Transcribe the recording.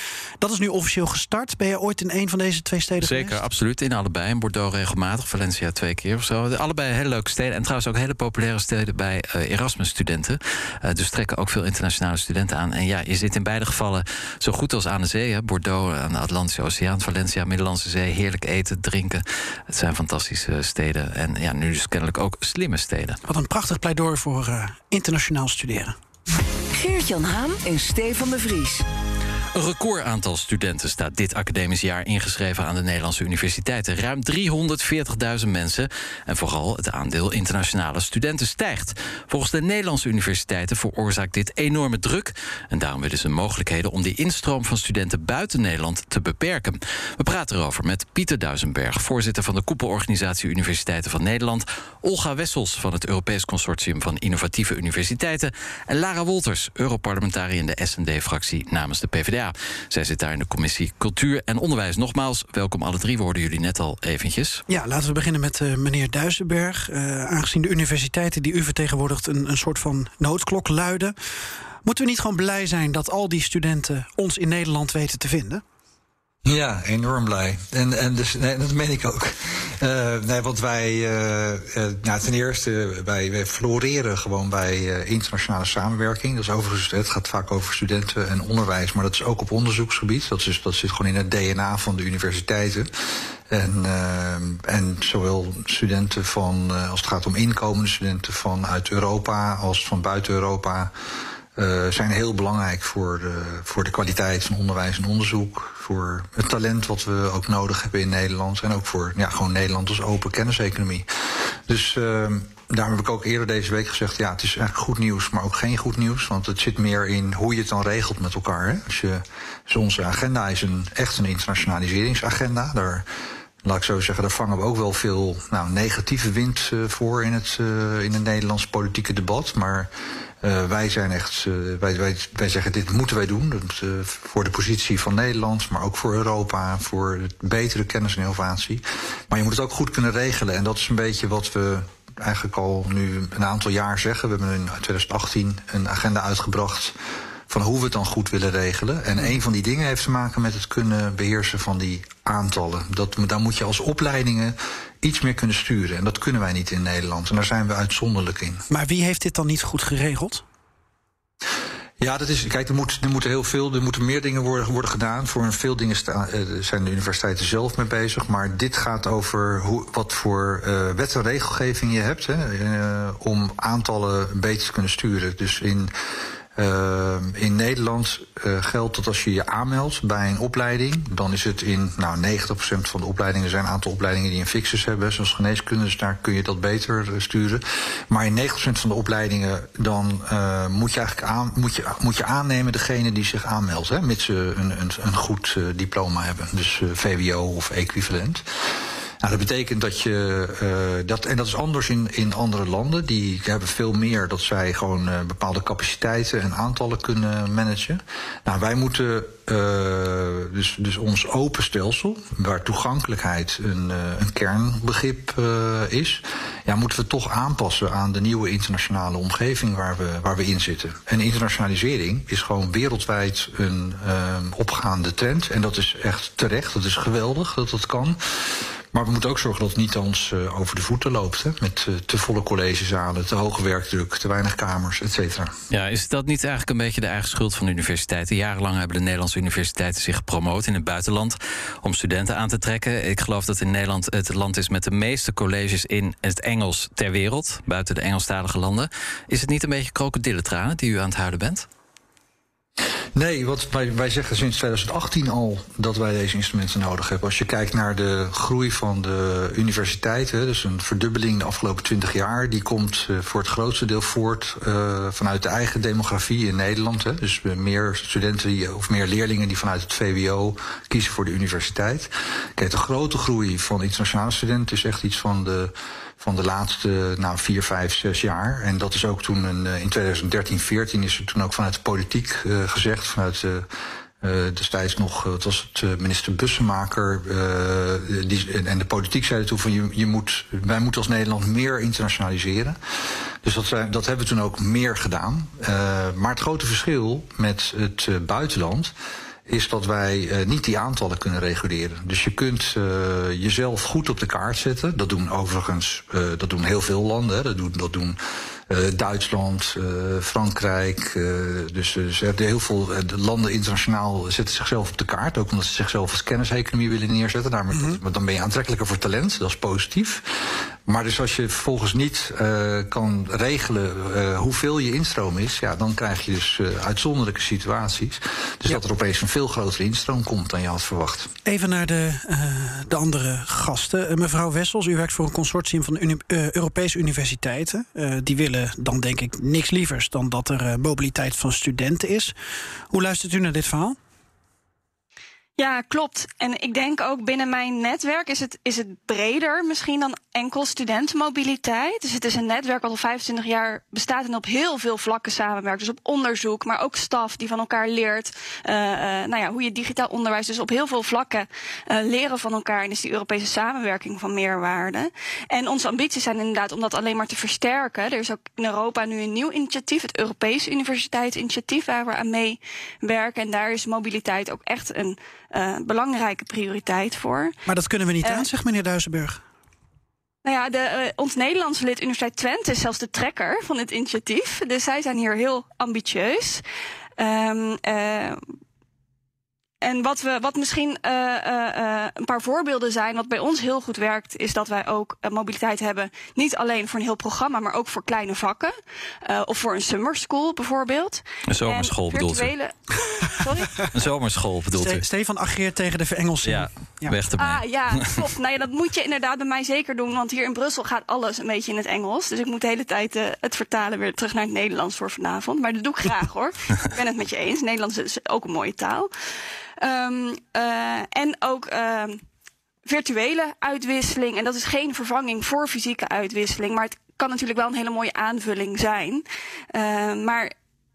Dat is nu officieel gestart. Ben je ooit in een van deze twee steden Zeker, geweest? absoluut. In allebei. In Bordeaux regelmatig, Valencia twee keer of zo. Allebei hele leuke steden. En trouwens ook hele populaire steden bij eh, Erasmus-studenten. Eh, dus trekken ook veel internationale studenten aan. En ja, je zit in beide gevallen zo goed als aan de zee. Hè. Bordeaux aan de Atlantische Oceaan, Valencia, Middellandse Zee. Heerlijk eten, drinken. Het zijn fantastische steden. En ja, nu dus kennelijk ook slimme steden. Wat een prachtig pleidooi voor eh, internationaal studeren. Geert-Jan Haan en Stefan de Vries. Een record aantal studenten staat dit academisch jaar ingeschreven aan de Nederlandse universiteiten. Ruim 340.000 mensen. En vooral het aandeel internationale studenten stijgt. Volgens de Nederlandse universiteiten veroorzaakt dit enorme druk. En daarom willen ze mogelijkheden om die instroom van studenten buiten Nederland te beperken. We praten erover met Pieter Duisenberg, voorzitter van de koepelorganisatie Universiteiten van Nederland. Olga Wessels van het Europees Consortium van Innovatieve Universiteiten. En Lara Wolters, Europarlementariër in de SD-fractie namens de PvdA. Zij zit daar in de commissie Cultuur en Onderwijs. Nogmaals, welkom alle drie, worden jullie net al eventjes. Ja, laten we beginnen met uh, meneer Duisenberg. Uh, aangezien de universiteiten die u vertegenwoordigt een, een soort van noodklok luiden... moeten we niet gewoon blij zijn dat al die studenten ons in Nederland weten te vinden? Ja, enorm blij. En, en dus, nee, dat meen ik ook. Uh, nee, want wij, uh, nou, ten eerste, wij, wij floreren gewoon bij internationale samenwerking. Dat is overigens, het gaat vaak over studenten en onderwijs, maar dat is ook op onderzoeksgebied. Dat, is, dat zit gewoon in het DNA van de universiteiten. En, en zowel studenten van, als het gaat om inkomende studenten vanuit Europa als van buiten Europa. Zijn heel belangrijk voor de, voor de kwaliteit van onderwijs en onderzoek. Voor het talent wat we ook nodig hebben in Nederland. En ook voor ja, gewoon Nederland als open kenniseconomie. Dus uh, daarom heb ik ook eerder deze week gezegd... ja, het is eigenlijk goed nieuws, maar ook geen goed nieuws. Want het zit meer in hoe je het dan regelt met elkaar. Hè? Als je, dus onze agenda is een, echt een internationaliseringsagenda. Daar laat ik zo zeggen, daar vangen we ook wel veel nou, negatieve wind uh, voor in het, uh, in het Nederlands politieke debat. Maar uh, wij zijn echt, uh, wij, wij, wij zeggen dit moeten wij doen. Dat, uh, voor de positie van Nederland, maar ook voor Europa, voor betere kennis en innovatie. Maar je moet het ook goed kunnen regelen. En dat is een beetje wat we eigenlijk al nu een aantal jaar zeggen. We hebben in 2018 een agenda uitgebracht van hoe we het dan goed willen regelen. En een van die dingen heeft te maken met het kunnen beheersen van die aantallen. Dat, daar moet je als opleidingen iets meer kunnen sturen. En dat kunnen wij niet in Nederland. En daar zijn we uitzonderlijk in. Maar wie heeft dit dan niet goed geregeld? Ja, dat is. Kijk, er, moet, er moeten heel veel, er moeten meer dingen worden, worden gedaan. Voor veel dingen sta, uh, zijn de universiteiten zelf mee bezig. Maar dit gaat over hoe, wat voor uh, wet en regelgeving je hebt hè, uh, om aantallen beter te kunnen sturen. Dus in uh, in Nederland uh, geldt dat als je je aanmeldt bij een opleiding, dan is het in nou, 90% van de opleidingen zijn een aantal opleidingen die een fixus hebben, zoals geneeskunde, dus daar kun je dat beter uh, sturen. Maar in 90% van de opleidingen dan uh, moet je eigenlijk aan, moet je, moet je aannemen degene die zich aanmeldt, hè, mits ze een, een, een goed diploma hebben, dus VWO of equivalent. Nou, dat betekent dat je uh, dat en dat is anders in, in andere landen. Die hebben veel meer dat zij gewoon uh, bepaalde capaciteiten en aantallen kunnen managen. Nou, wij moeten uh, dus, dus ons open stelsel, waar toegankelijkheid een, een kernbegrip is, ja, moeten we toch aanpassen aan de nieuwe internationale omgeving waar we, waar we in zitten. En internationalisering is gewoon wereldwijd een opgaande trend. En dat is echt terecht, dat is geweldig dat dat kan. Maar we moeten ook zorgen dat het niet ons uh, over de voeten loopt. Hè? Met uh, te volle collegezalen, te hoge werkdruk, te weinig kamers, et cetera. Ja, is dat niet eigenlijk een beetje de eigen schuld van de universiteiten? Jarenlang hebben de Nederlandse universiteiten zich gepromoot in het buitenland om studenten aan te trekken. Ik geloof dat in Nederland het land is met de meeste colleges in het Engels ter wereld, buiten de Engelstalige landen. Is het niet een beetje krokodillentranen die u aan het huilen bent? Nee, wat wij, wij zeggen sinds 2018 al dat wij deze instrumenten nodig hebben. Als je kijkt naar de groei van de universiteiten, dus een verdubbeling de afgelopen 20 jaar, die komt uh, voor het grootste deel voort uh, vanuit de eigen demografie in Nederland. Hè. Dus meer studenten of meer leerlingen die vanuit het VWO kiezen voor de universiteit. Kijk, de grote groei van internationale studenten is echt iets van de van de laatste nou, vier, vijf, zes jaar. En dat is ook toen een, in 2013, 14 is er toen ook vanuit de politiek uh, gezegd, vanuit. Uh, destijds nog, het was het minister Bussemaker. Die, en de politiek zeiden toen van je, je moet, wij moeten als Nederland meer internationaliseren. Dus dat, dat hebben we toen ook meer gedaan. maar het grote verschil met het buitenland is dat wij uh, niet die aantallen kunnen reguleren. Dus je kunt uh, jezelf goed op de kaart zetten. Dat doen overigens uh, dat doen heel veel landen. Hè. Dat doen, dat doen Duitsland, Frankrijk. dus, dus er heel veel landen internationaal zetten zichzelf op de kaart. Ook omdat ze zichzelf als kenniseconomie willen neerzetten. Daarmee, mhm. Dan ben je aantrekkelijker voor talent, dat is positief. Maar dus als je vervolgens niet uh, kan regelen uh, hoeveel je instroom is, ja, dan krijg je dus uh, uitzonderlijke situaties. Dus dat er opeens een veel grotere instroom komt dan je had verwacht. Even naar de, de andere gasten. mevrouw Wessels, u werkt voor een consortium van uni Europese universiteiten. die willen dan denk ik niks lievers dan dat er mobiliteit van studenten is. Hoe luistert u naar dit verhaal? Ja, klopt. En ik denk ook binnen mijn netwerk is het, is het breder misschien dan enkel studentenmobiliteit. Dus het is een netwerk wat al 25 jaar bestaat en op heel veel vlakken samenwerkt. Dus op onderzoek, maar ook staf die van elkaar leert. Uh, uh, nou ja, hoe je digitaal onderwijs, dus op heel veel vlakken uh, leren van elkaar. En is die Europese samenwerking van meerwaarde. En onze ambities zijn inderdaad om dat alleen maar te versterken. Er is ook in Europa nu een nieuw initiatief, het Europese Universiteitsinitiatief, waar we aan meewerken. En daar is mobiliteit ook echt een belangrijke prioriteit voor. Maar dat kunnen we niet aan, zegt meneer Duisenburg. Nou ja, de, uh, ons Nederlandse lid Universiteit Twente is zelfs de trekker van het initiatief. Dus zij zijn hier heel ambitieus. Um, en wat, we, wat misschien uh, uh, een paar voorbeelden zijn, wat bij ons heel goed werkt, is dat wij ook mobiliteit hebben. Niet alleen voor een heel programma, maar ook voor kleine vakken. of voor een summer school bijvoorbeeld. Een zomerschool bedoelt virtuele... Sorry? Een zomerschool bedoelt Ste u? Stefan ageert tegen de verengelsing. Ja, ja. weg ermee. Ah, ja, klopt. nou ja, dat moet je inderdaad bij mij zeker doen. Want hier in Brussel gaat alles een beetje in het Engels. Dus ik moet de hele tijd het vertalen weer terug naar het Nederlands voor vanavond. Maar dat doe ik graag hoor. ik ben het met je eens. Nederlands is ook een mooie taal. Um, uh, en ook uh, virtuele uitwisseling. En dat is geen vervanging voor fysieke uitwisseling. Maar het kan natuurlijk wel een hele mooie aanvulling zijn. Uh, maar